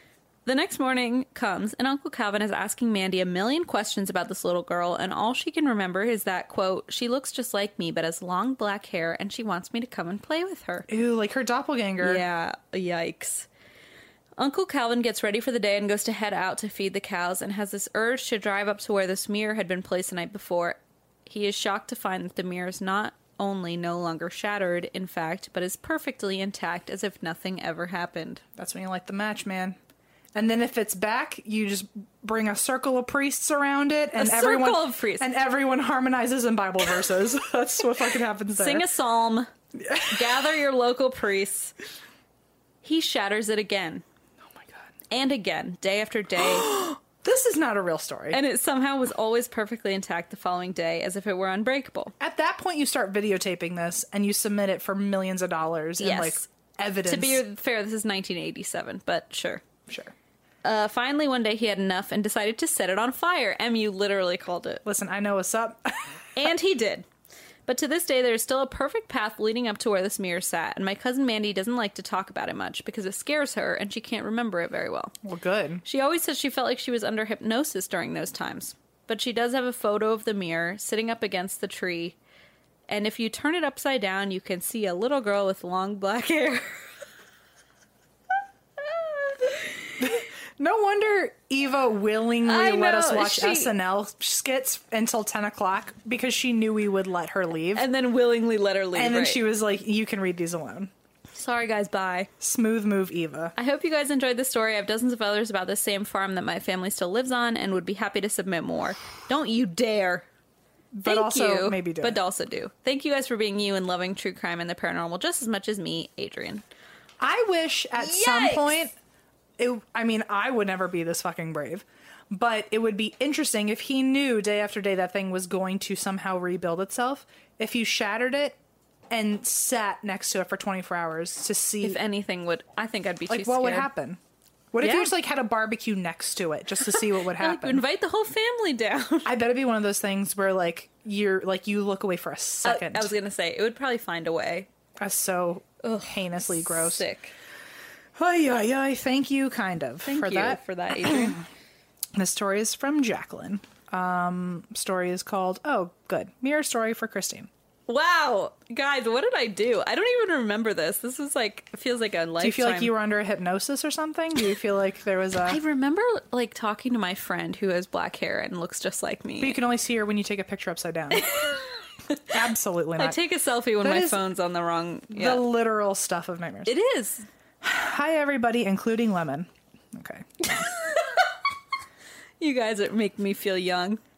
The next morning comes, and Uncle Calvin is asking Mandy a million questions about this little girl, and all she can remember is that quote, "She looks just like me, but has long black hair, and she wants me to come and play with her." Ew, like her doppelganger. Yeah, yikes. Uncle Calvin gets ready for the day and goes to head out to feed the cows and has this urge to drive up to where this mirror had been placed the night before. He is shocked to find that the mirror is not only no longer shattered, in fact, but is perfectly intact as if nothing ever happened. That's when you light the match, man. And then if it's back, you just bring a circle of priests around it, and circle everyone of priests. and everyone harmonizes in Bible verses. That's what fucking happens there. Sing a psalm, gather your local priests. He shatters it again oh my god, and again, day after day. this is not a real story. and it somehow was always perfectly intact the following day as if it were unbreakable. At that point, you start videotaping this and you submit it for millions of dollars and Yes. like evidence. To be fair, this is 1987, but sure. sure. Uh, finally, one day he had enough and decided to set it on fire. MU literally called it. Listen, I know what's up. And he did. But to this day, there is still a perfect path leading up to where this mirror sat, and my cousin Mandy doesn't like to talk about it much because it scares her and she can't remember it very well. well, good. She always says she felt like she was under hypnosis during those times. But she does have a photo of the mirror sitting up against the tree, and if you turn it upside down, you can see a little girl with long black hair. No wonder Eva willingly I let us know, watch she- SNL skits until ten o'clock because she knew we would let her leave. And, and then willingly let her leave. then right? she was like, "You can read these alone." Sorry, guys. Bye. Smooth move, Eva. I hope you guys enjoyed this story. I have dozens of others about this same farm that my family still lives on and would be happy to submit more. Don't you dare. But Thank also you, maybe do But it. also do. Thank you guys for being you and loving true crime and the paranormal just as much as me, Adrian. I wish at some Yikes! point. It, I mean, I would never be this fucking brave, but it would be interesting if he knew day after day that thing was going to somehow rebuild itself. If you shattered it and sat next to it for 24 hours to see, If anything would I think I'd be like, what too would scared. happen? What if Yeah. you just like had a barbecue next to it just to see what would Like, happen? invite the whole family down. I bet it'd be one of those things where like you're like you look away for a second. Uh, I was gonna say it would probably find a way. That's so heinously gross. Sick. Ay, ay, ay. Thank you, kind of, Thank for you that. for that, Adrian. This story is from Jacqueline. Um, story is called Oh, good mirror story for Christine. wow, guys, what did I do? I don't even remember this. This is like feels like a lifetime. Do you feel like you were under a hypnosis or something? Do you feel like there was I a? remember like talking to my friend who has black hair and looks just like me. But you can only see her when you take a picture upside down. Absolutely I not. take a selfie when That my is phone's on the wrong. the Yeah. literal stuff of nightmares. it is. Hi, everybody, including Lemon. Okay. You guys are- make me feel young.